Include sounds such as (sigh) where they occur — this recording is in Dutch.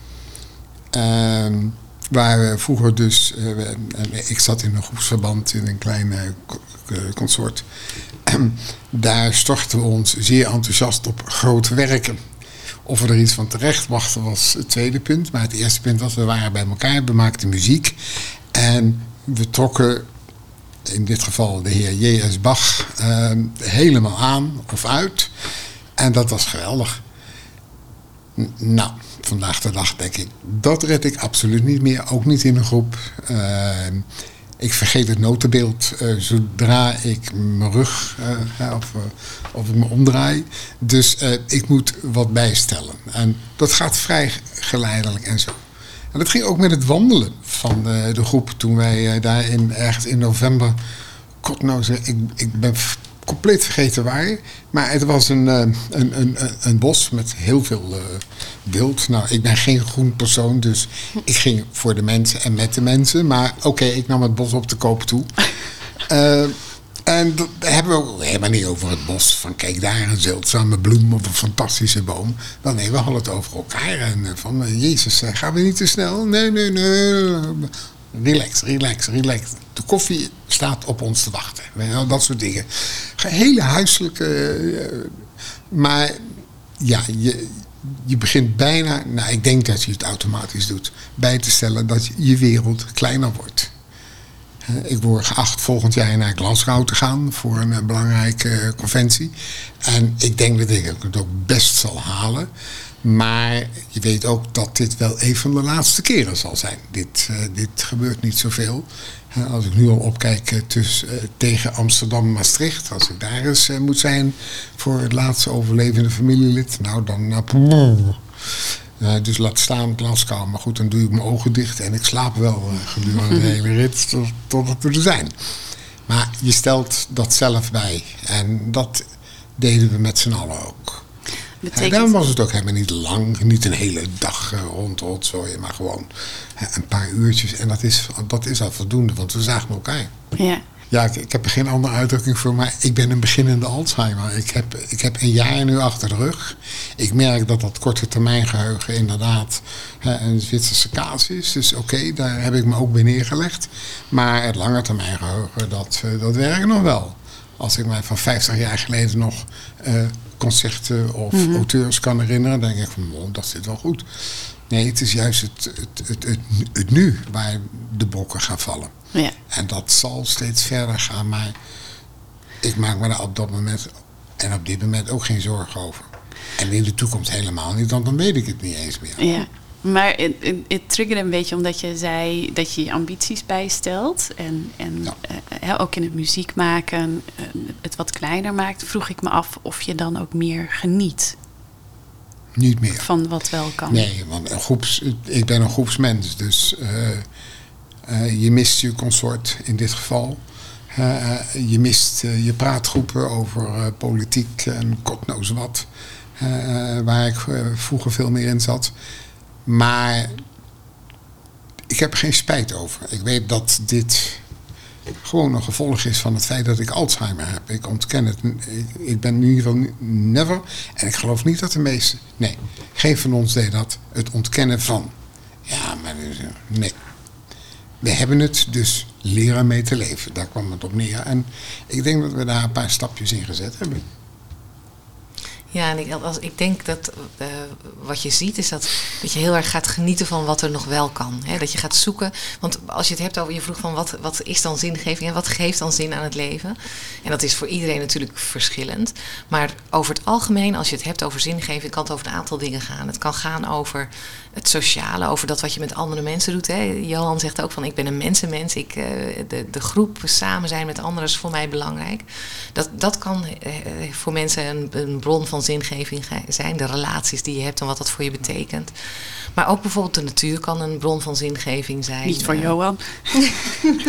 Ehm, waar we vroeger dus, en ik zat in een groepsverband in een klein eh, co- consort. (clears throat) Daar stortten we ons zeer enthousiast op groot werken. Of we er iets van terecht wachten was het tweede punt. Maar het eerste punt was, we waren bij elkaar, we maakten muziek. En we trokken, in dit geval de heer J.S. Bach, ehm, helemaal aan of uit. En dat was geweldig. Nou, vandaag de dag denk ik, dat red ik absoluut niet meer. Ook niet in een groep. Ehm, ik vergeet het notenbeeld eh, zodra ik mijn rug eh, hè, of, eh, of ik me omdraai. Dus eh, ik moet wat bijstellen. En dat gaat vrij geleidelijk en zo. En dat ging ook met het wandelen van eh, de groep toen wij eh, daar in, ergens in november. God nou ik, ik ben compleet vergeten waar. Maar het was een, eh, een, een, een, een bos met heel veel wild. Nou, ik ben geen groen persoon, dus ik ging voor de mensen en met de mensen. Maar oké, ik nam het bos op de koop toe. (laughs) en dat hebben we helemaal niet over het bos. Van kijk daar een zeldzame bloem of een fantastische boom. Wel nee, we hadden het over elkaar. En eh, van eh, Jezus, eh, gaan we niet te snel? Nee, nee, nee. Relax, relax, relax. De koffie staat op ons te wachten. Dat soort dingen. Hele huiselijke. maar ja, je, je begint bijna. Nou, ik denk dat je het automatisch doet. Bij te stellen dat je wereld kleiner wordt. (laughs) ik word geacht volgend jaar naar Glasgow te gaan voor een belangrijke conventie. En ik denk dat ik het ook best zal halen. Maar je weet ook dat dit wel een van de laatste keren zal zijn. Dit, uh, dit gebeurt niet zoveel. Uh, als ik nu al opkijk tussen, tegen Amsterdam Maastricht. Als ik daar eens moet zijn voor het laatste overlevende familielid. Nou, dan... dus laat staan Glasgow. Maar goed, dan doe ik mijn ogen dicht en ik slaap wel gedurende de (laughs) hele rit tot, totdat we er zijn. Maar je stelt dat zelf bij. En dat deden we met z'n allen ook. Betekent... En dan was het ook helemaal niet lang, niet een hele dag uh, rond rotzooien, maar gewoon uh, een paar uurtjes. En dat is, dat is al voldoende, want we zagen elkaar. Ja. Ja, ik, ik, heb er geen andere uitdrukking voor, maar ik ben een beginnende Alzheimer. Ik heb, ik heb een jaar nu achter de rug. Ik merk dat dat korte termijn geheugen inderdaad uh, een Zwitserse kaas is. Dus oké, daar heb ik me ook bij neergelegd. Maar het lange termijn geheugen, dat, dat werkt nog wel. Als ik mij van 50 jaar geleden nog concerten of mm-hmm. auteurs kan herinneren, dan denk ik van, oh, dat zit wel goed. Nee, het is juist het, het, het, het, het nu waar de bokken gaan vallen. Ja. En dat zal steeds verder gaan, maar ik maak me daar op dat moment en op dit moment ook geen zorgen over. En in de toekomst helemaal niet, want dan weet ik het niet eens meer. Ja. Maar het, het, het triggerde een beetje omdat je zei dat je je ambities bijstelt. En, en ja. uh, ook in het muziek maken, uh, het wat kleiner maakt. Vroeg ik me af of je dan ook meer geniet. Niet meer. Van wat wel kan. Nee, want een groeps, ik ben een groepsmens. Dus uh, je mist je consort in dit geval. je mist je praatgroepen over politiek en god knows wat. waar ik vroeger veel meer in zat. Maar ik heb er geen spijt over. Ik weet dat dit gewoon een gevolg is van het feit dat ik Alzheimer heb. Ik ontken het. Ik ben in ieder geval never. En ik geloof niet dat de meeste. Nee, geen van ons deed dat. Het ontkennen van. Ja, maar nee. We hebben het, dus leren mee te leven. Daar kwam het op neer. En ik denk dat we daar een paar stapjes in gezet hebben. Ja, en ik, als, ik denk dat uh, wat je ziet is dat, dat je heel erg gaat genieten van wat er nog wel kan. Hè? Dat je gaat zoeken. Want als je het hebt over, je vroeg van wat, wat is dan zingeving en wat geeft dan zin aan het leven? En dat is voor iedereen natuurlijk verschillend. Maar over het algemeen, als je het hebt over zingeving, kan het over een aantal dingen gaan. Het kan gaan over het sociale, over dat wat je met andere mensen doet. Hè. Johan zegt ook van ik ben een mensenmens. Ik, uh, de, de groep samen zijn met anderen is voor mij belangrijk. Dat, dat kan uh, voor mensen een, een bron van zingeving zijn. De relaties die je hebt en wat dat voor je betekent. Maar ook bijvoorbeeld de natuur kan een bron van zingeving zijn. Niet voor Johan.